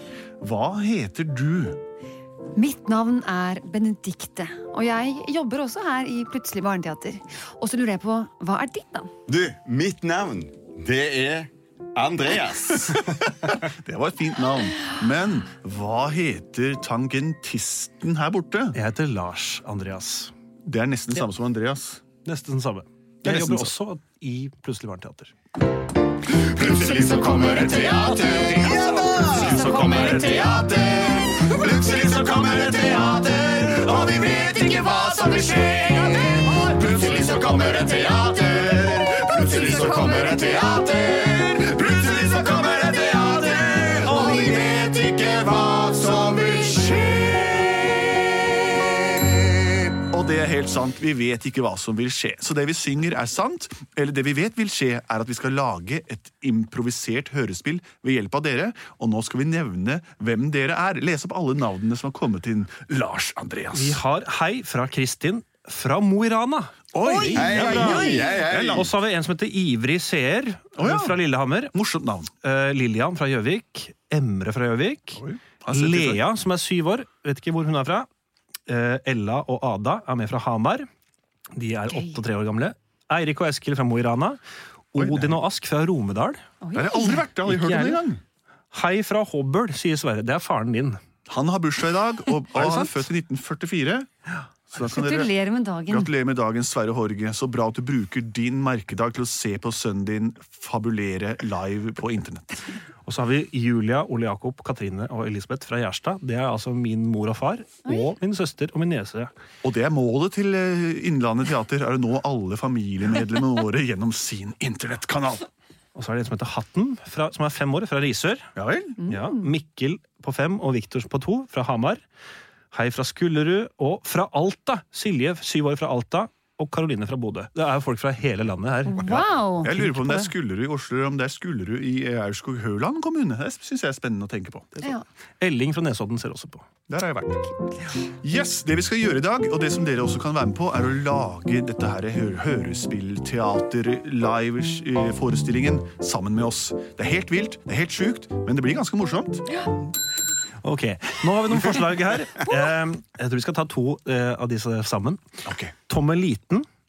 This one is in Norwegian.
Hva heter du? Mitt navn er Benedikte, og jeg jobber også her i Plutselig barneteater. Og så lurer jeg på, hva er ditt navn? Du, mitt navn, det er Andreas. Det var et fint navn. Men hva heter tangentisten her borte? Jeg heter Lars Andreas. Det er nesten samme som Andreas. Nesten den samme. er Jeg nesten jobber også i Plutselig barneteater. Plutselig så kommer et teater. Ja da! Plutselig så kommer et teater. Plutselig så kommer et teater. Og vi vet ikke hva som vil skje. en gang til. Plutselig så kommer et teater. Plutselig så kommer et teater. Plutselig så kommer et teater. Og vi vet ikke hva som vil skje. Og det er helt sant, vi vet ikke hva som vil skje. Så det vi synger er sant, eller det vi vet vil skje, er at vi skal lage et improvisert hørespill ved hjelp av dere, og nå skal vi nevne hvem dere er. Les opp alle navnene som har kommet inn. Lars Andreas. Vi har hei fra Kristin fra Mo i Rana. Oi! Hei, det er bra. hei, hei, hei. Og så har vi en som heter Ivrig seer Å, ja. fra Lillehammer. Morsomt navn. Eh, Lillian fra Gjøvik. Emre fra Gjøvik. Har sett det før. Lea, som er syv år, vet ikke hvor hun er fra. Eh, Ella og Ada er med fra Hamar. De er åtte og tre år gamle. Eirik og Eskil fra Mo i Rana. Odin og Ask fra Romedal. Det har jeg aldri vært, jeg har aldri hørt Ikke om det jeg engang. Hei fra Hobøl, sier Sverre. Det er faren din. Han har bursdag i dag, og, og han er sant? født i 1944. Så da kan dere- Gratulerer med dagen. Gratulerer med dagen, Sverre Horge. Så bra at du bruker din merkedag til å se på sønnen din fabulere live på internett. Og så har vi Julia, Ole Jakob, Katrine og Elisabeth fra Gjerstad. Det er altså min mor og far, og min søster og min niese. Og det er målet til eh, Innlandet Teater, er å nå alle familiemedlemmene våre gjennom sin internettkanal. Og så er det en som heter Hatten, fra, som er fem år, fra Risør. Ja vel? Ja, Mikkel på fem og Viktors på to, fra Hamar. Hei fra Skullerud og fra Alta. Silje, syv år fra Alta, og Karoline fra Bodø. Det er jo folk fra hele landet her. Wow! Jeg lurer på om det er Skullerud i Oslo eller om det er Skullerud i Aurskog-Høland kommune. Det syns jeg er spennende å tenke på. Ja. Elling fra Nesodden ser også på. Der har jeg vært. Yes, Det vi skal gjøre i dag, og det som dere også kan være med på, er å lage dette her hø- hørespill-teater-live-forestillingen sammen med oss. Det er helt vilt, det er helt sjukt, men det blir ganske morsomt. Ok, Nå har vi noen forslag her. Eh, Jeg tror vi skal ta to eh, av disse sammen. Ok. Tommeliten